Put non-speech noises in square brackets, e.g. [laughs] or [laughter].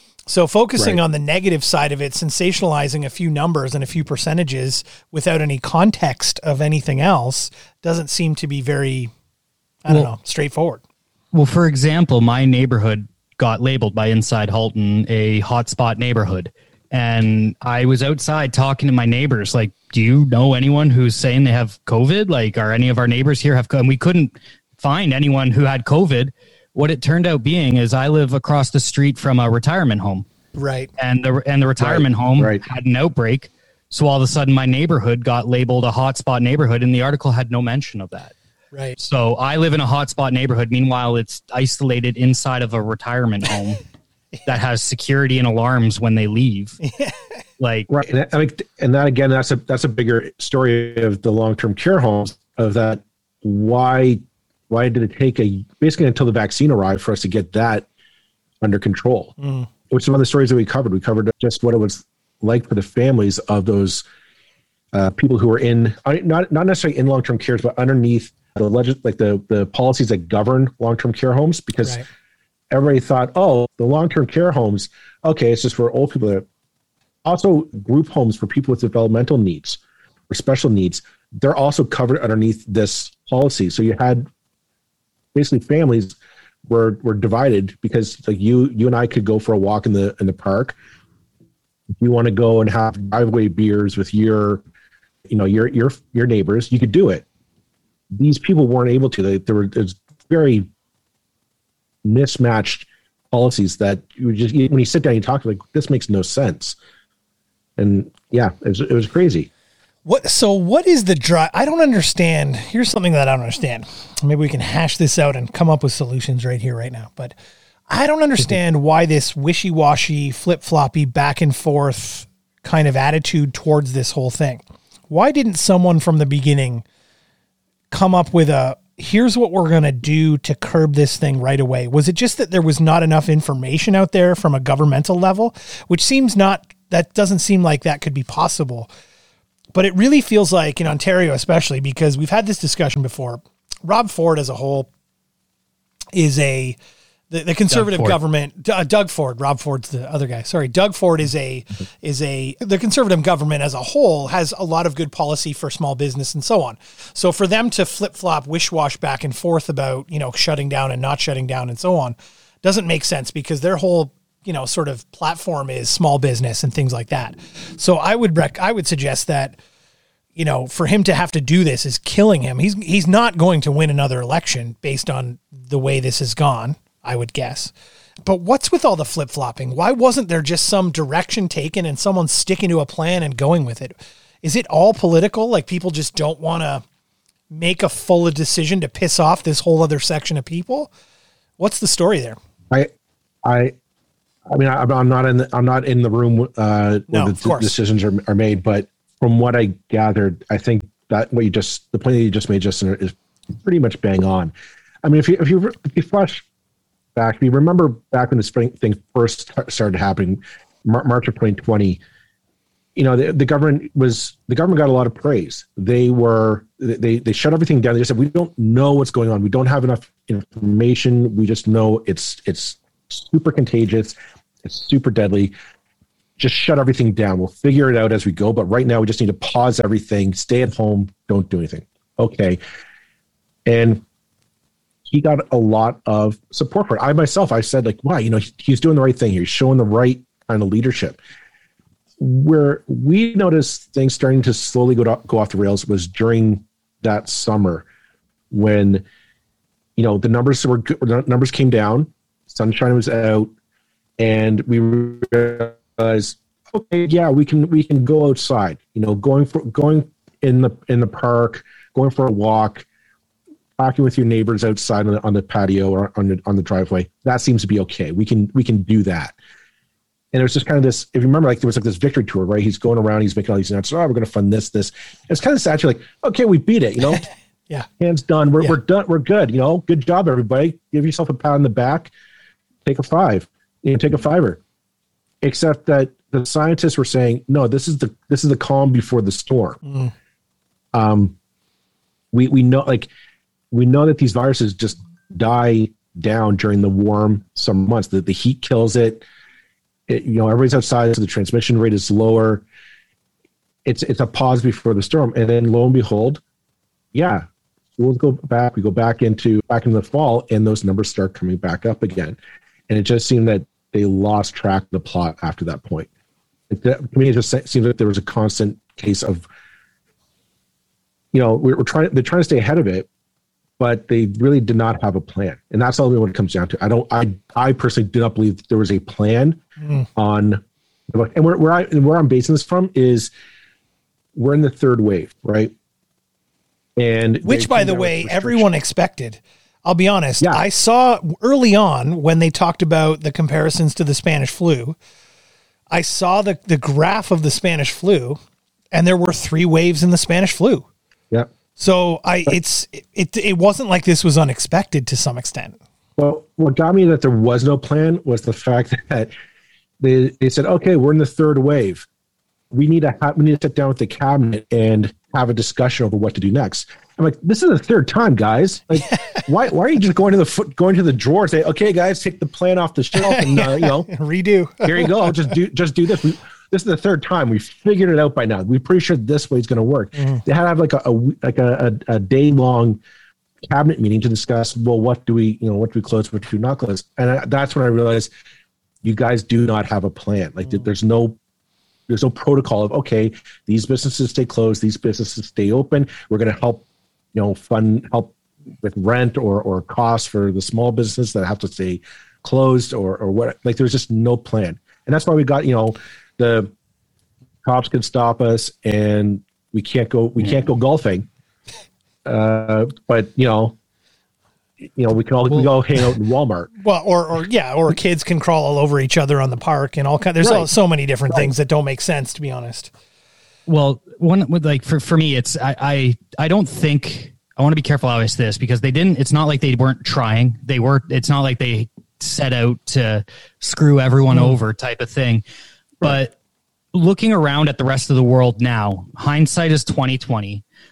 so focusing right. on the negative side of it, sensationalizing a few numbers and a few percentages without any context of anything else doesn't seem to be very, I don't know, straightforward. Well, for example, my neighborhood got labeled by Inside Halton a hotspot neighborhood. And I was outside talking to my neighbors, like, do you know anyone who's saying they have COVID? Like, are any of our neighbors here have, and we couldn't find anyone who had COVID what it turned out being is I live across the street from a retirement home. Right. And the and the retirement right. home right. had an outbreak. So all of a sudden my neighborhood got labeled a hotspot neighborhood and the article had no mention of that. Right. So I live in a hotspot neighborhood. Meanwhile, it's isolated inside of a retirement home [laughs] that has security and alarms when they leave. [laughs] Like right. And, I mean, and that again, that's a that's a bigger story of the long term care homes of that. Why why did it take a basically until the vaccine arrived for us to get that under control? Mm. Which is one of the stories that we covered. We covered just what it was like for the families of those uh, people who were in not not necessarily in long term cares, but underneath the legis- like the the policies that govern long term care homes, because right. everybody thought, oh, the long term care homes, okay, it's just for old people. That also group homes for people with developmental needs or special needs. They're also covered underneath this policy. So you had basically families were were divided because like you you and I could go for a walk in the in the park. If you want to go and have driveway beers with your you know your your your neighbors, you could do it. These people weren't able to. They, there were very mismatched policies that you just when you sit down and talk like this makes no sense. And yeah, it was, it was crazy. What so what is the drive? I don't understand. Here's something that I don't understand. Maybe we can hash this out and come up with solutions right here right now. But I don't understand why this wishy-washy, flip-floppy back and forth kind of attitude towards this whole thing. Why didn't someone from the beginning come up with a here's what we're going to do to curb this thing right away? Was it just that there was not enough information out there from a governmental level, which seems not that doesn't seem like that could be possible but it really feels like in Ontario, especially because we've had this discussion before. Rob Ford, as a whole, is a the, the conservative Doug government. Uh, Doug Ford, Rob Ford's the other guy. Sorry, Doug Ford is a is a the conservative government as a whole has a lot of good policy for small business and so on. So for them to flip flop, wish wash back and forth about you know shutting down and not shutting down and so on doesn't make sense because their whole you know sort of platform is small business and things like that. So I would rec- I would suggest that you know for him to have to do this is killing him. He's he's not going to win another election based on the way this has gone. I would guess. But what's with all the flip flopping? Why wasn't there just some direction taken and someone sticking to a plan and going with it? Is it all political? Like people just don't want to make a full decision to piss off this whole other section of people? What's the story there? I I I mean, I, am not in the, I'm not in the room uh, no, where the decisions are, are made, but from what I gathered, I think that what you just the point that you just made, Justin, is pretty much bang on. I mean, if you if you if you flash back, if you remember back when the spring thing first started happening, March of 2020, you know, the, the government was the government got a lot of praise. They were they they shut everything down. They just said we don't know what's going on. We don't have enough information. We just know it's it's super contagious. It's super deadly. Just shut everything down. We'll figure it out as we go. But right now, we just need to pause everything, stay at home, don't do anything. Okay. And he got a lot of support for it. I myself, I said, like, wow, you know, he's doing the right thing. He's showing the right kind of leadership. Where we noticed things starting to slowly go, to, go off the rails was during that summer when, you know, the numbers were numbers came down sunshine was out, and we realized, okay, yeah, we can we can go outside. You know, going for going in the in the park, going for a walk, talking with your neighbors outside on the, on the patio or on the on the driveway. That seems to be okay. We can we can do that. And it was just kind of this. If you remember, like there was like this victory tour, right? He's going around, he's making all these announcements. Oh, we're going to fund this, this. It's kind of sad. You're like, okay, we beat it. You know, [laughs] yeah, hands done. We're Yeah. we're done. We're good. You know, good job, everybody. Give yourself a pat on the back. Take a five. You know, take a fiver. Except that the scientists were saying, no, this is the this is the calm before the storm. Um, we we know like we know that these viruses just die down during the warm summer months. The the heat kills it. it you know, everybody's outside, so the transmission rate is lower. It's it's a pause before the storm, and then lo and behold, yeah, schools go back. We go back into back in the fall, and those numbers start coming back up again. And it just seemed that they lost track of the plot after that point. It, to me, it just se- seems like there was a constant case of, you know, we're, we're trying. They're trying to stay ahead of it, but they really did not have a plan, and that's all what it comes down to. I don't. I I personally do not believe there was a plan mm. on, and where where I and where I'm basing this from is, we're in the third wave, right? And which by the way everyone expected i'll be honest Yeah. i saw early on when they talked about the comparisons to the spanish flu i saw the, the graph of the spanish flu and there were three waves in the spanish flu yeah. so i it's it, it wasn't like this was unexpected to some extent Well, what got me that there was no plan was the fact [laughs] that they, they said, okay, we're in the third wave. We need to have, we need to sit down with the cabinet and have a discussion over what to do next. I'm like, this is the third time, guys. Like, [laughs] why why are you just going to the foot going to the drawer and say, okay, guys, take the plan off the shelf and uh, you know, [laughs] redo here you go. Just do just do this. We, this is the third time we figured it out by now. We're pretty sure this way is going to work. They had to have like a, a like a, a, a day long cabinet meeting to discuss. Well, what do we you know what do we close, what do we not close? And I, that's when I realized you guys do not have a plan. Like there's no there's no protocol of okay, these businesses stay closed, these businesses stay open. We're going to help you know fund help with rent or or costs for the small business that have to stay closed or or what like there's just no plan. And that's why we got you know the cops could stop us and we can't go we can't go golfing. Uh but you know you know we can all we go hang out in walmart. [laughs] Well or or yeah or kids can crawl all over each other on the park and all kind there's all, Right. so many different things that don't make sense to be honest Well, one with like for for me, it's I I, I don't think I want to be careful how I say this because they didn't. It's not like they weren't trying. They were. It's not like they set out to screw everyone mm-hmm. over type of thing. But looking around at the rest of the world now, hindsight is twenty twenty.